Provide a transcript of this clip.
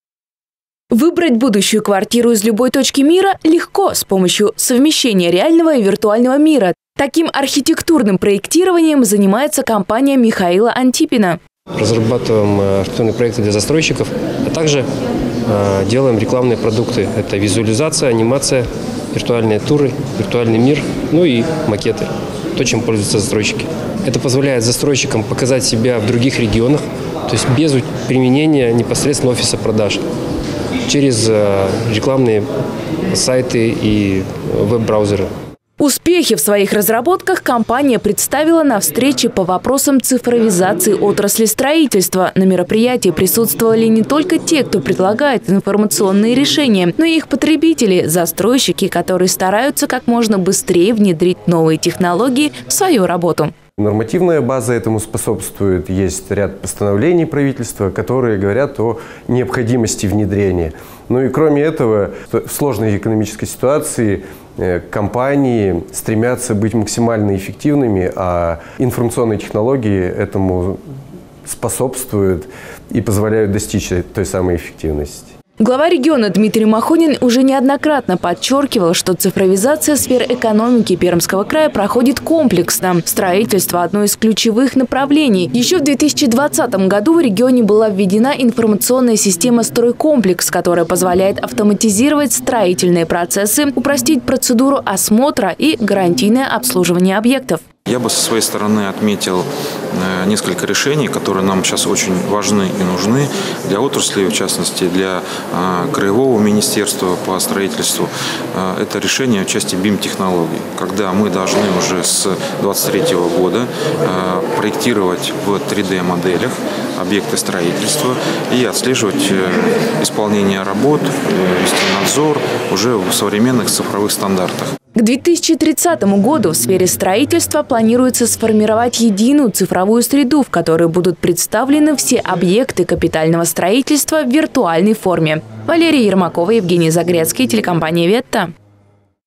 Выбрать будущую квартиру из любой точки мира легко с помощью совмещения реального и виртуального мира. Таким архитектурным проектированием занимается компания Михаила Антипина. Разрабатываем э, архитектурные проекты для застройщиков, а также э, делаем рекламные продукты. Это визуализация, анимация, виртуальные туры, виртуальный мир, ну и макеты. То, чем пользуются застройщики. Это позволяет застройщикам показать себя в других регионах, то есть без применения непосредственно офиса продаж через э, рекламные сайты и веб-браузеры. Успехи в своих разработках компания представила на встрече по вопросам цифровизации отрасли строительства. На мероприятии присутствовали не только те, кто предлагает информационные решения, но и их потребители, застройщики, которые стараются как можно быстрее внедрить новые технологии в свою работу. Нормативная база этому способствует. Есть ряд постановлений правительства, которые говорят о необходимости внедрения. Ну и кроме этого, в сложной экономической ситуации Э, компании стремятся быть максимально эффективными, а информационные технологии этому способствуют и позволяют достичь той самой эффективности. Глава региона Дмитрий Махонин уже неоднократно подчеркивал, что цифровизация сфер экономики Пермского края проходит комплексно. Строительство – одно из ключевых направлений. Еще в 2020 году в регионе была введена информационная система «Стройкомплекс», которая позволяет автоматизировать строительные процессы, упростить процедуру осмотра и гарантийное обслуживание объектов. Я бы со своей стороны отметил несколько решений, которые нам сейчас очень важны и нужны для отрасли, в частности для э, Краевого министерства по строительству. Э, это решение в части BIM-технологий, когда мы должны уже с 2023 года проектировать в 3D-моделях объекты строительства и отслеживать исполнение работ, вести надзор уже в современных цифровых стандартах. К 2030 году в сфере строительства планируется сформировать единую цифровую среду, в которой будут представлены все объекты капитального строительства в виртуальной форме. Валерия Ермакова, Евгений Загрецкий, телекомпания «Ветта».